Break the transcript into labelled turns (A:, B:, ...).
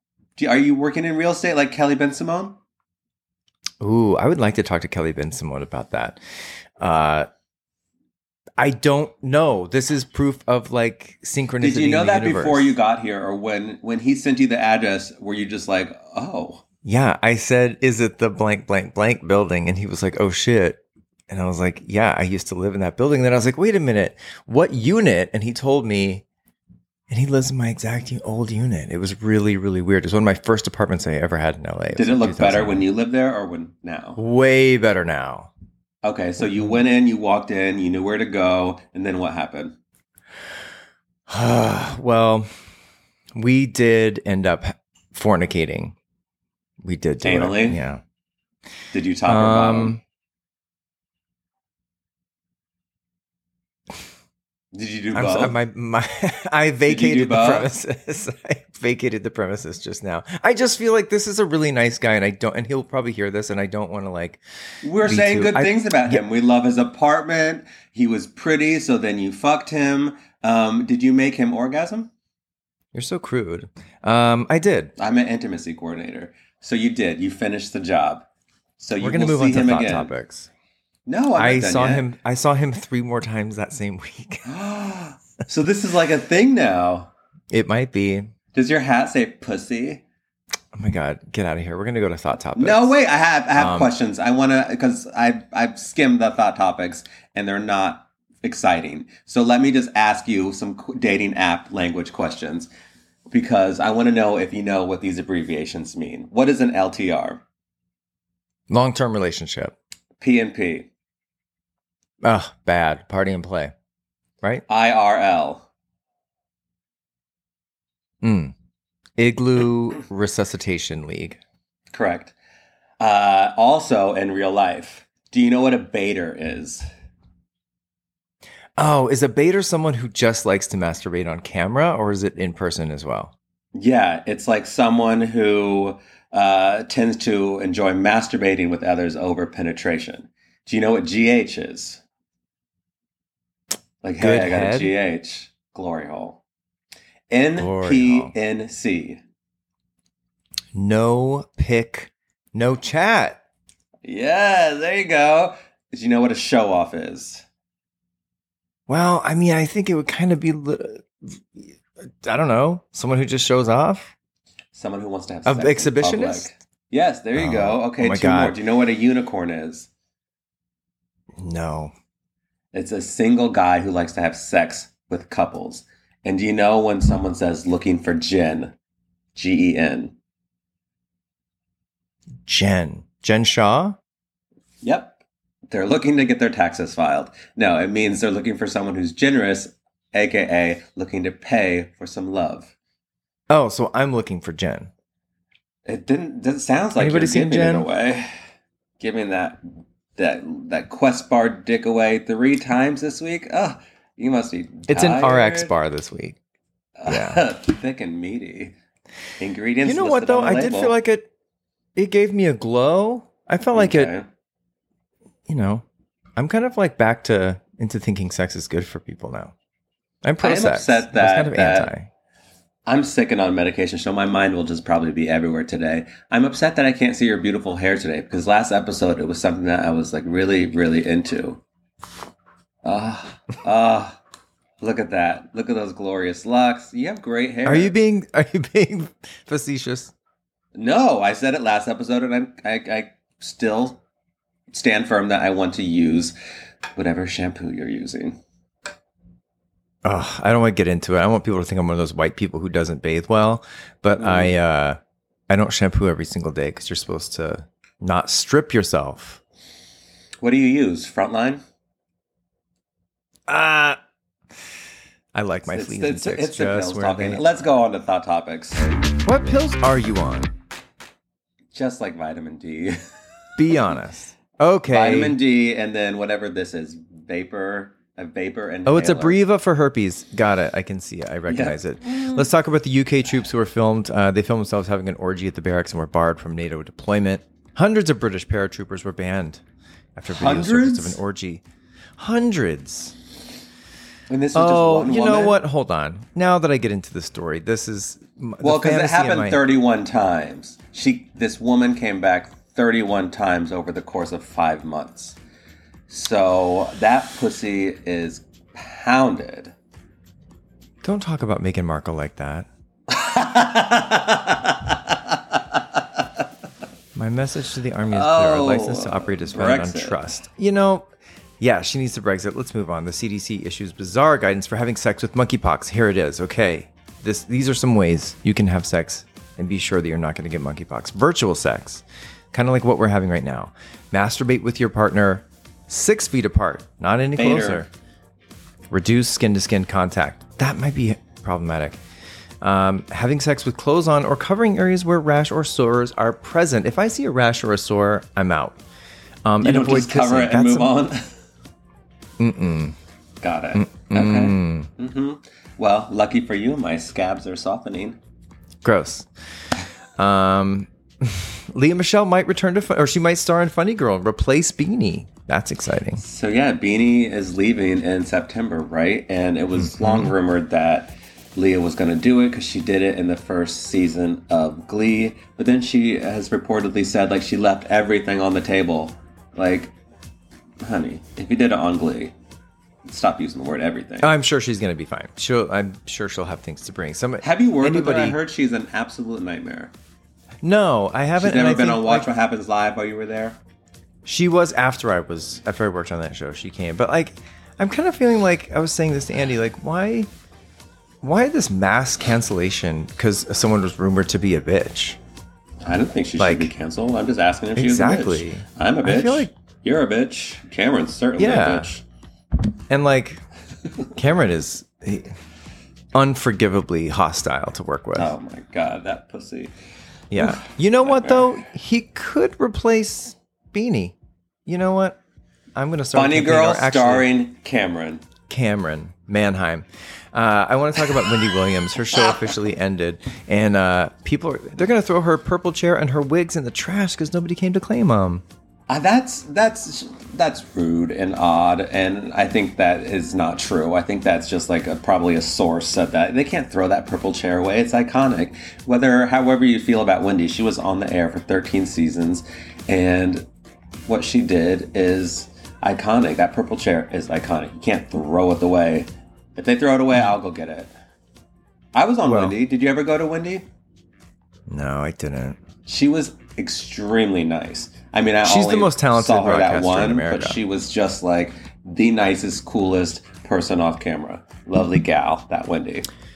A: You, are you working in real estate like Kelly Bensimon?
B: Ooh, I would like to talk to Kelly Bensimon about that. Uh, I don't know. This is proof of like synchronicity.
A: Did you know that
B: universe.
A: before you got here, or when when he sent you the address? Were you just like, oh?
B: Yeah, I said, "Is it the blank blank blank building?" And he was like, "Oh shit." And I was like, "Yeah, I used to live in that building." And then I was like, "Wait a minute, what unit?" And he told me, and he lives in my exact old unit. It was really, really weird. It was one of my first apartments I ever had in LA.
A: Did it look better when you lived there or when now?
B: Way better now.
A: Okay, so you went in, you walked in, you knew where to go, and then what happened?
B: well, we did end up fornicating. We did do it. Yeah.
A: Did you talk?
B: Um,
A: Did you do
B: I'm
A: both?
B: so, my my I vacated the premises. I vacated the premises just now. I just feel like this is a really nice guy, and I don't. And he'll probably hear this, and I don't want to like.
A: We're saying
B: too.
A: good
B: I-
A: things about
B: yeah.
A: him. We love his apartment. He was pretty, so then you fucked him. Um, did you make him orgasm?
B: You're so crude. Um, I did.
A: I'm an intimacy coordinator, so you did. You finished the job. So you
B: We're gonna move on to thought
A: again.
B: topics.
A: No,
B: I saw
A: yet.
B: him. I saw him three more times that same week.
A: so this is like a thing now.
B: It might be.
A: Does your hat say pussy?
B: Oh my god, get out of here. We're gonna go to thought topics.
A: No, wait. I have I have
B: Um,
A: questions. I want to because I I've skimmed the thought topics and they're not exciting. So let me just ask you some dating app language questions because I want to know if you know what these abbreviations mean. What is an LTR?
B: Long term relationship.
A: PNP,
B: Ugh, bad. Party and play. Right?
A: IRL,
B: Mm. Igloo Resuscitation League.
A: correct. Uh, also, in real life, do you know what a baiter is?
B: Oh, is a baiter someone who just likes to masturbate on camera, or is it in person as well?
A: Yeah, it's like someone who uh, tends to enjoy masturbating with others over penetration. Do you know what GH is? Like, hey,
B: Good
A: I got
B: head?
A: a GH. Glory hole. NPNC.
B: No pick, no chat.
A: Yeah, there you go. Did you know what a show off is?
B: Well, I mean, I think it would kind of be, I don't know, someone who just shows off.
A: Someone who wants to have
B: A
A: sex in
B: exhibitionist?
A: Yes, there you
B: Oh,
A: go.
B: oh
A: Okay,
B: my
A: two more. Do you know what a unicorn is?
B: No.
A: It's a single guy who likes to have sex with couples. And do you know when someone says looking for Jen? G E N.
B: Jen. Jen Shaw?
A: Yep. They're looking to get their taxes filed. No, it means they're looking for someone who's generous, aka looking to pay for some love.
B: Oh, so I'm looking for Jen.
A: It didn't. That sounds like
B: Anybody seen
A: giving
B: Jen?
A: it away. Giving that that that Quest bar dick away three times this week. Oh, you must be.
B: It's an. RX bar this week. Yeah.
A: thick and meaty ingredients.
B: You know what though? I did feel like it it gave me a glow. I felt like it, you know, I'm kind of like back to into thinking sex is good for people now. I'm pro sex.
A: upset
B: I was kind of
A: that-
B: anti.
A: I'm sick and on medication, so my mind will just probably be everywhere today. I'm upset that I can't see your beautiful hair today because last episode it was something that I was like really, really into. Ah, ah, look at that! Look at those glorious locks. You have great hair.
B: Are you being are you being facetious?
A: No, I said it last episode, and I'm, I, I still stand firm that I want to use whatever shampoo you're using.
B: Ugh, I don't want to get into it. I want people to think I'm one of those white people who doesn't bathe well, but
A: Mm.
B: I uh I don't shampoo every single day because you're supposed to not strip yourself.
A: What do you use? Frontline.
B: Ah, I like my
A: It's-
B: fleas
A: it's-
B: and ticks just where
A: talking.
B: they.
A: Let's go on to thought topics.
B: What pills are you on?
A: Just like vitamin D.
B: Be honest. Okay.
A: Vitamin D, and then whatever this is, vapor, a vapor and
B: Oh, it's Abreva for herpes. Got it. I can see it. I recognize it. Let's talk about the UK troops who were filmed. Uh, they filmed themselves having an orgy at the barracks and were barred from NATO deployment. Hundreds of British paratroopers were banned after video surfaced of an orgy. Hundreds.
A: And this is
B: Oh,
A: just one
B: you
A: woman?
B: know what? Hold on. Now that I get into the story, this is
A: Well, because it happened
B: my-
A: 31 times. She, this woman came back 31 times over the course of five months. So that pussy is pounded.
B: Don't talk about Meghan Markle like that. My message to the army is clear. Our
A: Oh,
B: license to operate is founded on
A: Brexit.
B: trust. You know, yeah, she needs to Brexit. Let's move on. The CDC issues bizarre guidance for having sex with monkeypox. Here it is. Okay, this these are some ways you can have sex and be sure that you're not going to get monkeypox. Virtual sex, kind of like what we're having right now. Masturbate with your partner six feet apart, not any
A: Vader.
B: closer. Reduce skin to skin contact. That might be problematic. Um, having sex with clothes on or covering areas where rash or sores are present. If I see a rash or a sore, I'm out. Um,
A: You
B: and
A: don't
B: avoid
A: just cover
B: kissing.
A: it and
B: That's
A: move on. Mm-mm. Got it. Mm-mm. Okay. hmm Well, lucky for you, my scabs are softening.
B: Gross. Um, Lea Michele might return to, fun- or she might star in Funny Girl, and replace Beanie. That's exciting.
A: So yeah, Beanie is leaving in September, right? And it was
B: Mm-hmm.
A: long rumored that Leah was going to do it because she did it in the first season of Glee, but then she has reportedly said like she left everything on the table. Like, honey, if you did it on Glee, stop using the word everything.
B: I'm sure she's gonna be fine. She'll, I'm sure she'll have things to bring. Some
A: have you worked with her? I heard she's an absolute nightmare.
B: No, I haven't.
A: She's never been on Watch
B: like,
A: What Happens Live while you were there.
B: She was after I was after I worked on that show. She came, but like, I'm kind of feeling like I was saying this to Andy. Like, why, why this mass cancellation? Because someone was rumored to be a bitch.
A: I don't think she
B: Like-
A: should be canceled. I'm just asking if
B: Exactly.
A: she's a bitch. I'm a bitch.
B: I feel like-
A: You're a bitch. Cameron's certainly
B: Yeah.
A: a bitch.
B: And like, Cameron is he- unforgivably hostile to work with.
A: Oh my god, that pussy.
B: Yeah. You know what though? He could replace Beanie. You know what? I'm gonna start. a
A: Funny Girl
B: actually,
A: starring Cameron.
B: Camryn Manheim. Uh, I want to talk about Wendy Williams. Her show officially ended, and uh, people are, they're going to throw her purple chair and her wigs in the trash because nobody came to claim them.
A: Uh, that's that's that's rude and odd, and I think that is not true. I think that's just like a, probably a source said that they can't throw that purple chair away. It's iconic. Whether however you feel about Wendy, she was on the air for 13 seasons, and what she did is iconic. That purple chair is iconic. You can't throw it away. If they throw it away, I'll go get it. I was on
B: Well-
A: Wendy. Did you ever go to Wendy?
B: No, I didn't.
A: She was extremely nice. I mean, I
B: She's the most talented
A: saw her that
B: in
A: one, but she was just like the nicest, coolest person off camera. Lovely gal, that Wendy.